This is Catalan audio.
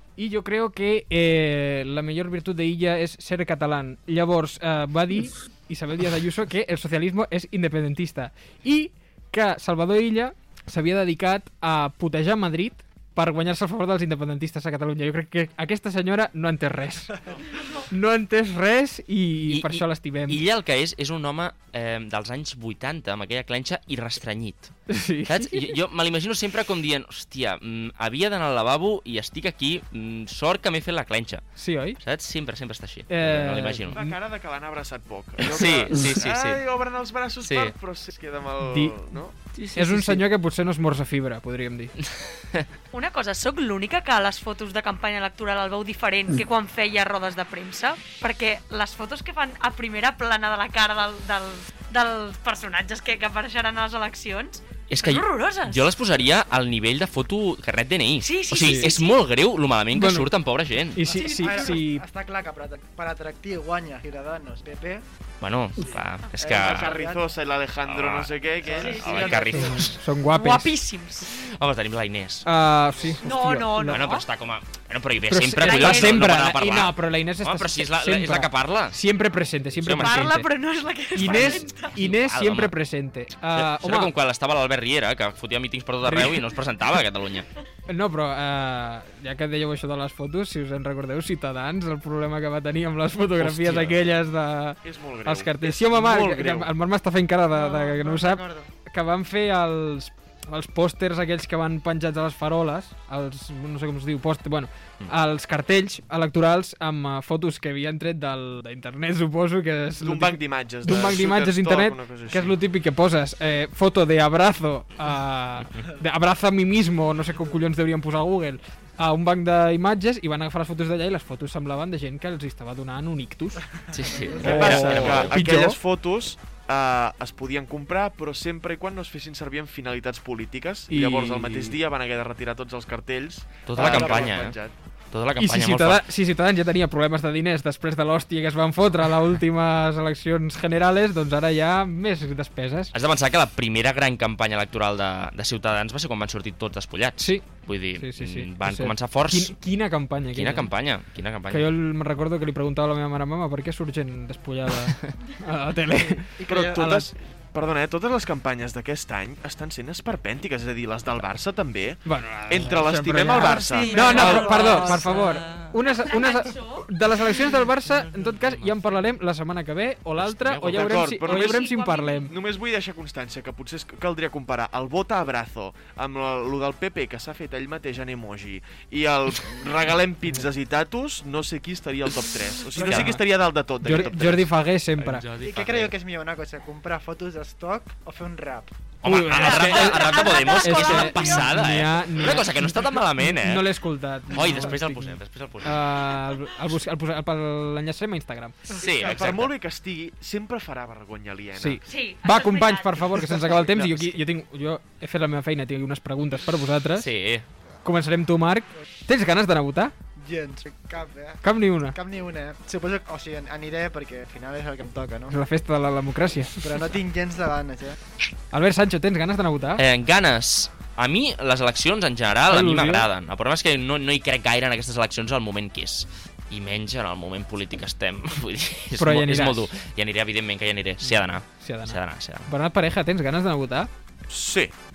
I jo creo que eh, la millor virtut d'Illa és ser català. Llavors, eh, va dir Isabel Díaz Ayuso que el socialisme és independentista i que Salvador Illa s'havia dedicat a putejar Madrid per guanyar-se el favor dels independentistes a Catalunya. Jo crec que aquesta senyora no ha entès res. No ha entès res i, I per això l'estimem. Illa el que és, és un home eh, dels anys 80, amb aquella clenxa, i restrenyit. Sí. Saps? Jo, jo me l'imagino sempre com dient, hòstia, mm, havia d'anar al lavabo i estic aquí, mm, sort que m'he fet la clenxa. Sí, oi? Saps? Sempre, sempre està així. Eh, Me l'imagino. Fa cara de que l'han abraçat poc. Allò Sí, que- sí, sí, sí. Ai, obren els braços Sí. sí. per, però es queda amb el... Di- No? Sí, sí, És un senyor que potser no esmorza fibra, podríem dir. Una cosa, sóc l'única que a les fotos de campanya electoral el veu diferent que quan feia rodes de premsa? Perquè les fotos que fan a primera plana de la cara del, del, dels personatges que, que apareixeran a les eleccions És que són jo, horroroses. jo les posaria al nivell de foto carnet DNI. Sí, sí, o sigui, sí, sí, és sí. molt greu lo malament que Bueno. bueno. surt amb pobra gent. I... I si, si, Doncs A veure, si Està clar que per, at- per atractiu guanya Ciudadanos, PP. Bueno, va, és que... La Carrizosa i l'Alejandro Ah. no sé què, què... Sí, Home, carrizos. són guapes... Guapíssims. Home, tenim la Inés. Uh, sí, No, hòstia, no, no. Bueno, però està com a... Bueno, però hi ve Però sempre, la collons, no, Inés sempre, no pot anar a i parlar. no, però la Inés està Home, però si és la, la, és la sempre. que parla. Siempre presente, siempre Sí, home, presente. Parla, però no és la que es Inés, presenta. Inés Igual, siempre home. presente. Uh, Uh, Serà home, com quan estava l'Albert Riera, que fotia mítings per tot arreu i no es presentava a Catalunya. no, però uh, ja que dèieu això de les fotos, si us en recordeu, Ciutadans, el problema que va tenir amb les fotografies Hòstia. aquelles de... És molt greu. Els cartells. Sí, home, Marc, molt que- greu. el Marc m'està fent cara de, de, que no, ho sap, recordo. que van fer els, els pòsters aquells que van penjats a les faroles, els, no sé com es diu, pòster, bueno, Mm. els cartells electorals amb eh, fotos que havien tret del- d'internet, suposo, que és... D'un lo banc típic- d'imatges. d'un de banc d'imatges Shutterstock, d'internet, una cosa que és així. lo típic que poses, eh, foto de abrazo, a, de abrazo a mi mismo, no sé com collons deurien posar a Google, a un banc d'imatges i van agafar les fotos d'allà i les fotos semblaven de gent que els hi estava donant un ictus. Sí, sí. Què Oh. passa? Eh, Que Pitjor. aquelles fotos eh, es podien comprar, però sempre i quan no es fessin servir amb finalitats polítiques. I- I... Llavors, el mateix dia van haver de retirar tots els cartells. Tota la Ah, que campanya, havien eh? penjat. Tota la I si, campanya molt Ciutadà, si Ciutadans ja tenia problemes de diners després de l'hòstia que es van fotre a les últimes eleccions generales, doncs ara hi ha més despeses. Has de pensar que la primera gran campanya electoral de, de Ciutadans va ser quan van sortir tots despullats. Sí. Vull dir, Sí, sí, sí. mm, van és cert. començar forts. Quin, quina campanya. Quina campanya, quina campanya. Que jo el- me recordo que li preguntava a la meva mare, mama, per què surt gent despullada a la tele? I que Però ja- totes... Perdona, eh? totes les campanyes d'aquest any estan sent esperpèntiques, és a dir, les del Barça també. bueno, Entre sempre l'estimem hi ha- al Barça. No, no, però, El perdó, Barça. per favor. Unes, unes, cançó? de les eleccions del Barça, en tot cas, ja en parlarem la setmana que ve, o l'altra, o ja veurem D'acord, si, però o ja només- veurem si en parlem. Només vull deixar constància que potser es- caldria comparar el vota abrazo amb el, lo del PP que s'ha fet ell mateix en emoji i el regalem pizzas i tatus, no sé qui estaria al top 3. O sigui, no sé qui estaria dalt de tot d'aquest Jordi, top 3. Jordi Fagué sempre. I què creieu que és millor una cosa, comprar fotos d'estoc o fer un rap? Home, Ui, el rap, de, el rap de Podemos és és, que una passada, n'hi eh? ha- n'hi ha- Una cosa que no està tan malament, eh? No l'he escoltat. No, Oi, després el estic- posem, després el posem. Eh, el, el, bus- el, posa- el, el- l'enllacem a Instagram. sí, que per exacte. molt bé que estigui, sempre farà vergonya aliena. Sí. Sí, això Va, és companys, veritat. per favor, que se'ns acaba el temps. Jo, aquí, jo, tinc, jo he fet la meva feina, tinc unes preguntes per vosaltres. Sí. Començarem tu, Marc. Tens ganes d'anar a votar? Gens, cap, eh? Cap ni una. Cap ni una, eh? Suposo que, o sigui, aniré perquè al final és el que em toca, no? És la festa de la democràcia. Però no tinc gens de ganes, eh? Albert Sancho, tens ganes d'anar a votar? Eh, ganes. A mi, les eleccions en general, a mi Il·lusió. m'agraden. El problema és que no, no hi crec gaire en aquestes eleccions al moment que és. I menys en el moment polític que estem. Vull dir, és, Però hi molt, és aniràs. molt dur. Hi aniré, evidentment que hi aniré. S'hi ha d'anar. S'hi ha d'anar. S'hi ha d'anar, s'hi ha d'anar. Bernat Pareja, tens ganes d'anar a votar? Sí.